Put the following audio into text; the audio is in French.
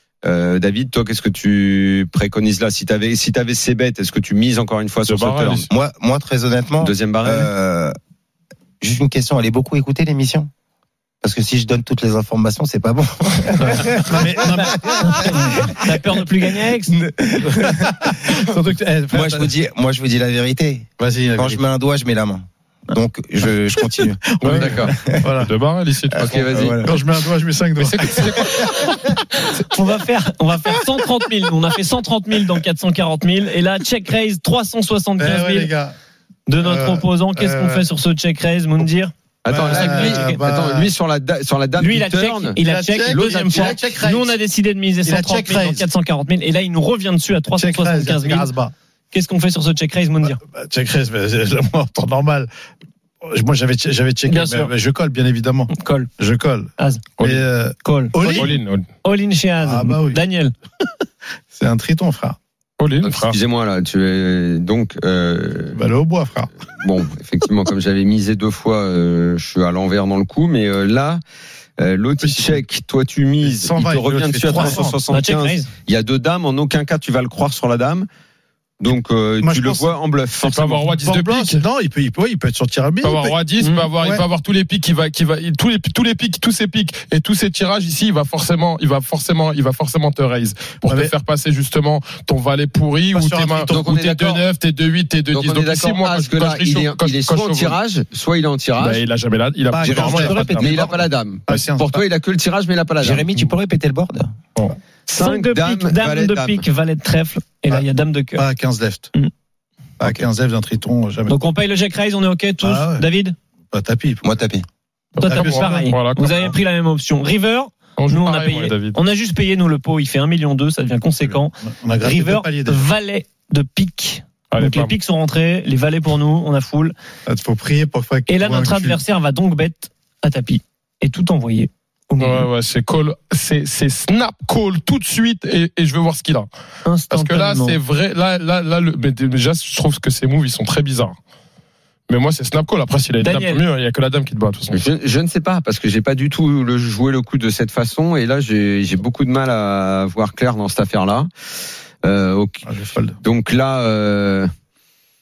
Euh, David, toi, qu'est-ce que tu préconises là Si t'avais si t'avais ses bêtes, est-ce que tu mises encore une fois sur ce barrel, turn ici. Moi, moi, très honnêtement, Deuxième barrel euh, juste une question. Allez beaucoup écouter l'émission. Parce que si je donne toutes les informations, c'est pas bon. Non, mais, non, mais- T'as peur de plus gagner avec Surtout que- eh, frère, moi, je vous dis, moi, je vous dis la vérité. Vas-y, Quand je mets un doigt, je mets la main. Donc, je, je continue. Euh, Ouais, D'accord. Voilà. Deux barrels ici. de toute Ok, façon. vas-y. Voilà. Quand je mets un doigt, je mets cinq doigts. on va, faire, on va faire 130 000. Nous, On a fait 130 000 dans 440 000. Et là, check raise Eh 375 ouais, 000 les gars. de notre Euh, opposant. Qu'est-ce euh, qu'on ouais. fait sur ce check raise, Moundir Attends, Bah, lui, bah, attends, lui, sur la, da- sur la dame Lui, du il a check. turn, Il Il a a check. check, Deuxième il a fois. check raise. Nous, on a décidé de miser Il a 130 check 000 dans raise. 440 000. Et là, il nous revient dessus à Check raise, 375 000. Garazba. Qu'est-ce qu'on fait sur ce check raise, Moundir Bah, check raise, mais c'est- là, moi, en temps normal. Moi, j'avais che- j'avais checké. Bien mais- sûr. mais je colle, bien évidemment. Call, Je colle. As. Mais, All-in. euh, call. Oli, All-in, all-in. All in chez Az. Ah, bah oui. Daniel. c'est un triton, frère. All-in, frère. Excusez-moi là, tu es donc euh, Bah, le hautbois, frère. bon, effectivement, comme j'avais misé deux fois, euh, je suis à l'envers dans le coup, mais euh, là, euh, l'autre il check, toi tu mises, 120, il te et l'autre revient fait dessus à 300. On a check 375. raise. Il y a deux dames, en aucun cas tu vas le croire sur la dame, donc euh, Moi, tu je le pense- vois en bluff. Il peut avoir Forcément. roi 10 de Fort blanc, pique. c'est- non, il peut, il peut, oui, il peut être sur tir à Il billet, peut avoir il peut- roi 10, il peut avoir, il Ouais. peut avoir tous les pics, il va, qui va, il- tous les, tous les pics, tous ses pics et tous ses tirages ici, il va forcément, il va forcément, il va forcément te raise pour Ouais, te mais- faire passer justement ton valet pourri Pas ou sur tes un mains, triton. hein, Donc, ou on est tes d'accord. 2-9, tes 2-8, tes 2-10. Donc on est d'accord moi, ah, quand parce je- que quand là, je il suis est, chaud- quand il est je- quand soit je en suis chaud- tirage, soit il est en Bah, tirage, il a jamais la, il a, Bah, normalement, je il a le pas de répète, dame. mais il a pas la dame. Ah, si, hein. Pour toi, il a que le tirage, mais il a pas la dame. Jérémy, tu peux répéter le board? 5 de Dame, pique, dame valet, de dame. pique, valet de trèfle. Et Ah. là, il y a dame de cœur. Pas à 15 left. Mm. Pas à 15 left d'un triton, jamais. Donc on paye le check raise, on est OK tous Ah ouais. David Pas tapis. Moi, tapis. Toi, Ah, t'as bien sûr. pareil. Voilà, Vous quoi. avez pris la même option. River, On joue nous, on a pareil, payé. moi et Ah David. On a juste payé, nous, le pot. Il fait 1,2 million, ça devient conséquent. On a gravé River, deux paliers déjà. valet de pique. Allez, donc les bam. piques sont rentrés, les valets pour nous, on a full. Il Ah, faut prier pour pas qu'il Et là, voit un notre cul. adversaire va donc bête à tapis et tout envoyer. au milieu. Ouais, ouais, c'est call, c'est, c'est snap call tout de suite et, et je veux voir ce qu'il a. Parce que là, Instantanément. c'est vrai. Là, là, là, le, mais déjà, je trouve que ces moves, ils sont très bizarres. Mais moi, c'est snap call. Après, s'il a une dame, Daniel. tant mieux. Il n'y a que la dame qui te bat, de toute façon. Je, je ne sais pas parce que j'ai pas du tout le, joué le coup de cette façon et là j'ai j'ai beaucoup de mal à voir clair dans cette affaire là. Ah, je fold. euh, Donc là, euh,